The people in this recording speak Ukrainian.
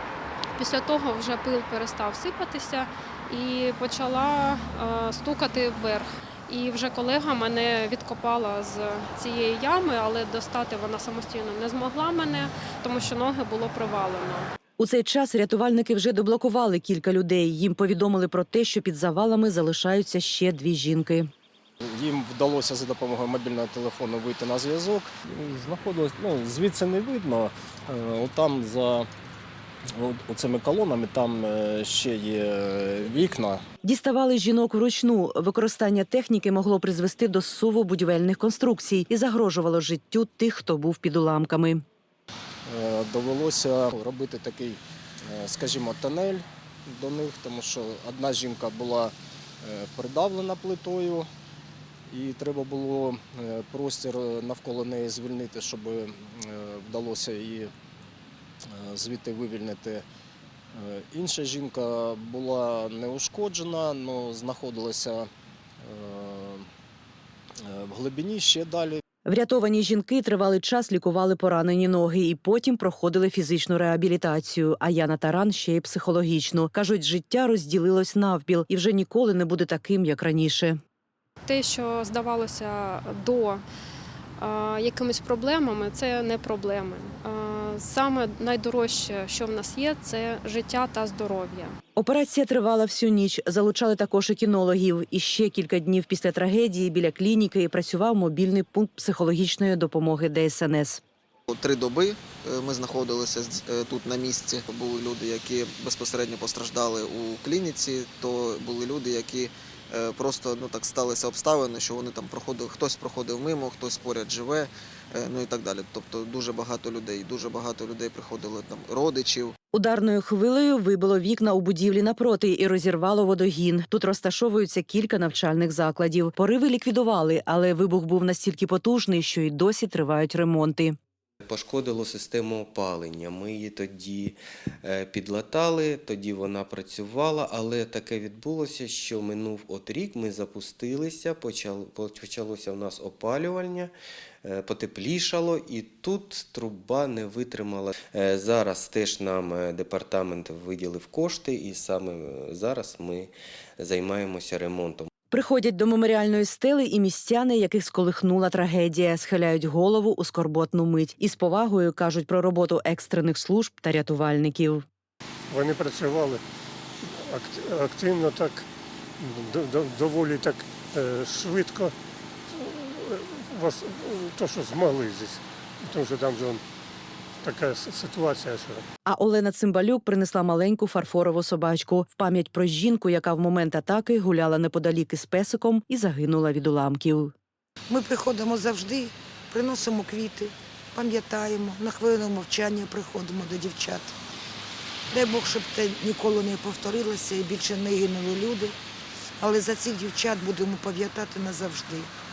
Після того вже пил перестав сипатися і почала е, стукати вверх. І вже колега мене відкопала з цієї ями, але достати вона самостійно не змогла мене, тому що ноги було провалено. У цей час рятувальники вже доблокували кілька людей. Їм повідомили про те, що під завалами залишаються ще дві жінки. Їм вдалося за допомогою мобільного телефону вийти на зв'язок. Знаходилось, ну, звідси не видно. Е, Отам за оцими колонами там е, ще є вікна. Діставали жінок вручну. Використання техніки могло призвести до суву будівельних конструкцій і загрожувало життю тих, хто був під уламками. Е, довелося робити такий, е, скажімо, тонель до них, тому що одна жінка була е, придавлена плитою, і треба було е, простір навколо неї звільнити, щоб е, вдалося її е, звідти вивільнити. Е, Інша жінка була неушкоджена, але знаходилася е, е, в глибині ще далі. Врятовані жінки тривалий час лікували поранені ноги і потім проходили фізичну реабілітацію. А Яна Таран ще й психологічну. кажуть, життя розділилось навпіл і вже ніколи не буде таким, як раніше. Те, що здавалося до е, якимись проблемами, це не проблеми. Саме найдорожче, що в нас є, це життя та здоров'я. Операція тривала всю ніч. Залучали також і кінологів. І ще кілька днів після трагедії біля клініки працював мобільний пункт психологічної допомоги ДСНС. Три доби е, ми знаходилися е, тут на місці. Були люди, які безпосередньо постраждали у клініці, то були люди, які просто ну так сталися обставини, що вони там проходили, хтось проходив мимо, хтось поряд живе, е, ну і так далі. Тобто дуже багато людей, дуже багато людей приходили там родичів. Ударною хвилею вибило вікна у будівлі напроти і розірвало водогін. Тут розташовуються кілька навчальних закладів. Пориви ліквідували, але вибух був настільки потужний, що й досі тривають ремонти. Пошкодило систему опалення. Ми її тоді е, підлатали, тоді вона працювала, але таке відбулося, що минув от рік, ми запустилися, почалося в нас опалювання, е, потеплішало, і тут труба не витримала. Е, Зараз теж нам департамент виділив кошти, і саме зараз ми займаємося ремонтом. Приходять до меморіальної стели і містяни, яких сколихнула трагедія, схиляють голову у скорботну мить і з повагою кажуть про роботу екстрених служб та рятувальників. Вони працювали акт- активно так, до- до- доволі так е, швидко е, вас, то, що змогли здесь. Тому що там же така ситуація, що А Олена Цимбалюк принесла маленьку фарфорову собачку в пам'ять про жінку, яка в момент атаки гуляла неподалік із песиком і загинула від уламків. Ми приходимо завжди, приносимо квіти, пам'ятаємо, на хвилину мовчання приходимо до дівчат. Дай Бог, щоб це ніколи не повторилося і більше не гинули люди. Але за цих дівчат будемо пам'ятати назавжди.